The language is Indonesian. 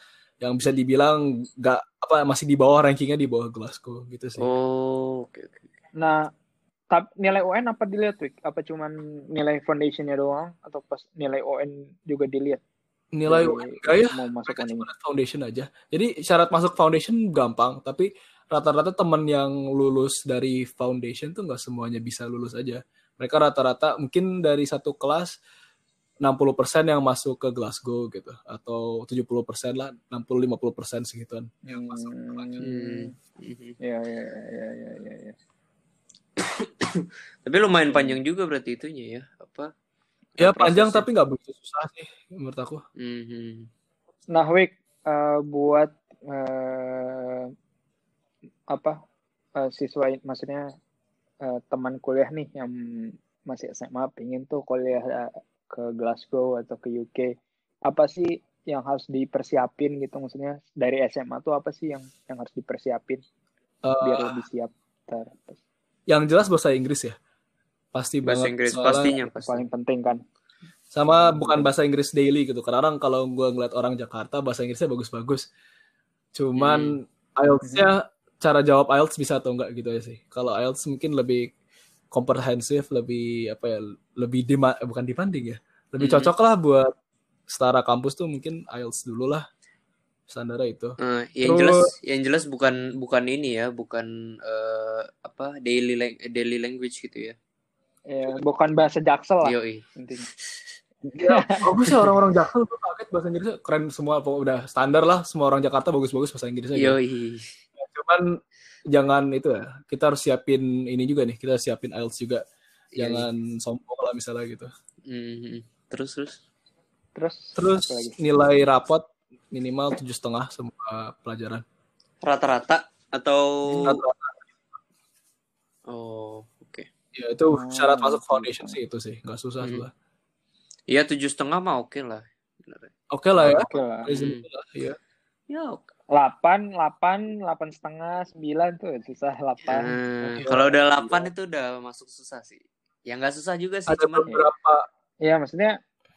yang bisa dibilang nggak apa masih di bawah rankingnya di bawah Glasgow gitu sih. Oh, oke oke. Nah, tap, nilai UN apa dilihat, Wik? Apa cuman nilai foundationnya doang? Atau pas nilai UN juga dilihat? Nilai Jadi, UN enggak ya? Mau masuk cuma foundation aja. Jadi syarat masuk foundation gampang, tapi rata-rata teman yang lulus dari foundation tuh nggak semuanya bisa lulus aja. Mereka rata-rata mungkin dari satu kelas 60% yang masuk ke Glasgow gitu atau 70% lah, 60-50% segituan yang masuk ke lanjut. Hmm. Mhm. Ya, ya, ya, ya, ya, ya. Tapi lumayan panjang juga berarti itunya ya, apa? Ya panjang prosesnya. tapi nggak begitu susah sih menurut aku. Mhm. Nah, Wik, eh, buat eh, apa eh, siswa, maksudnya eh, teman kuliah nih yang masih SMA, pengen tuh kuliah ke Glasgow atau ke UK, apa sih yang harus dipersiapin gitu? Maksudnya dari SMA tuh apa sih yang yang harus dipersiapin Eh, biar lebih siap? Ntar, yang jelas bahasa Inggris ya. Pasti Bahasa banget. Inggris Soalnya- pastinya pasti. paling penting kan? sama bukan bahasa Inggris daily gitu kadang kalau gue ngeliat orang Jakarta bahasa Inggrisnya bagus-bagus cuman IELTS-nya cara jawab IELTS bisa atau enggak gitu ya sih kalau IELTS mungkin lebih komprehensif lebih apa ya lebih dima, bukan dibanding ya lebih Mhm. cocok lah buat setara kampus tuh mungkin IELTS dulu lah standarnya itu Eh, yang Terus- jelas yang jelas bukan bukan ini ya, bukan eh, apa daily lang- daily language gitu ya. Ya, bukan bahasa jaksel lah Yoi. intinya. ya bagus ya orang-orang Jakarta tuh kaget bahasa Inggrisnya keren semua pokoknya udah standar lah semua orang Jakarta bagus-bagus bahasa Inggrisnya gitu. Cuman jangan itu ya kita harus siapin ini juga nih kita siapin IELTS juga Yoi. jangan sombong lah misalnya gitu Mhm. Terus terus. Terus, terus nilai rapot minimal tujuh setengah semua pelajaran Rata-rata atau Rata-rata. oh oke. ya itu Oh, syarat masuk foundation sih itu sih nggak susah Hmm. susah Iya tujuh setengah mah oke lah. Bener. oke lah ya Oke lah. reasonable lah ya Ya oke. 8, 8, 8 setengah, 9 tuh susah 8. Nah, Oke. kalau udah 8 itu udah masuk susah sih. Ya nggak susah juga sih, ada cuman beberapa Iya, maksudnya